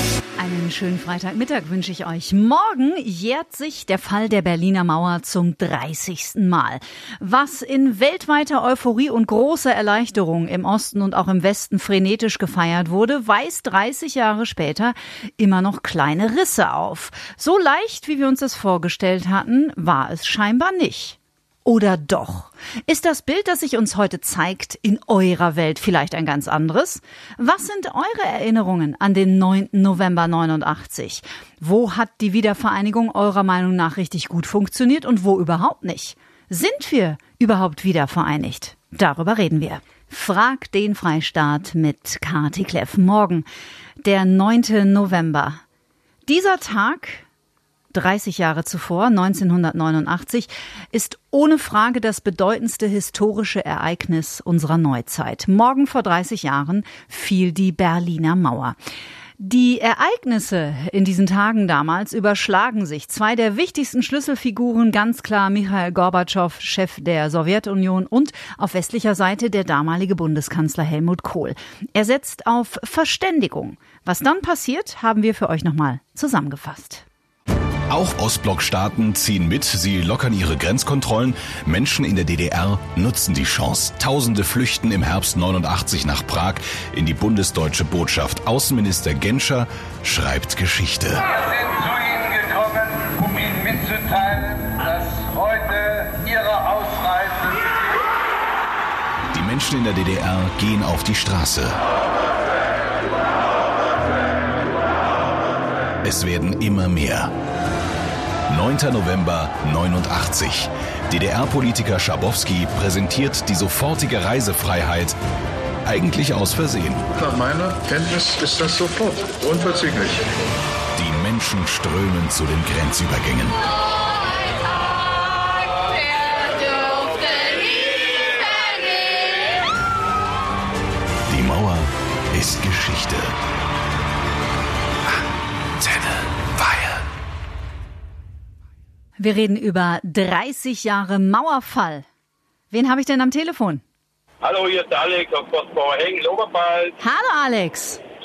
Einen schönen Freitagmittag wünsche ich euch. Morgen jährt sich der Fall der Berliner Mauer zum 30. Mal. Was in weltweiter Euphorie und großer Erleichterung im Osten und auch im Westen frenetisch gefeiert wurde, weist 30 Jahre später immer noch kleine Risse auf. So leicht, wie wir uns das vorgestellt hatten, war es scheinbar nicht. Oder doch? Ist das Bild, das sich uns heute zeigt, in eurer Welt vielleicht ein ganz anderes? Was sind eure Erinnerungen an den 9. November 89? Wo hat die Wiedervereinigung eurer Meinung nach richtig gut funktioniert und wo überhaupt nicht? Sind wir überhaupt wieder vereinigt? Darüber reden wir. Frag den Freistaat mit Kati Kleff. Morgen, der 9. November. Dieser Tag 30 Jahre zuvor, 1989, ist ohne Frage das bedeutendste historische Ereignis unserer Neuzeit. Morgen vor 30 Jahren fiel die Berliner Mauer. Die Ereignisse in diesen Tagen damals überschlagen sich. Zwei der wichtigsten Schlüsselfiguren, ganz klar Michael Gorbatschow, Chef der Sowjetunion und auf westlicher Seite der damalige Bundeskanzler Helmut Kohl. Er setzt auf Verständigung. Was dann passiert, haben wir für euch nochmal zusammengefasst. Auch Ostblockstaaten ziehen mit, sie lockern ihre Grenzkontrollen. Menschen in der DDR nutzen die Chance. Tausende flüchten im Herbst 89 nach Prag in die bundesdeutsche Botschaft. Außenminister Genscher schreibt Geschichte. Wir sind zu Ihnen gekommen, um Ihnen mitzuteilen, dass heute Ihre Ausreise. Die Menschen in der DDR gehen auf die Straße. Es werden immer mehr. 9. November 89. DDR-Politiker Schabowski präsentiert die sofortige Reisefreiheit eigentlich aus Versehen. Nach meiner Kenntnis ist das sofort, unverzüglich. Die Menschen strömen zu den Grenzübergängen. Die Mauer ist Geschichte. Wir reden über 30 Jahre Mauerfall. Wen habe ich denn am Telefon? Hallo, hier ist Alex aus Postbauer Hengen, Oberpfalz. Hallo Alex.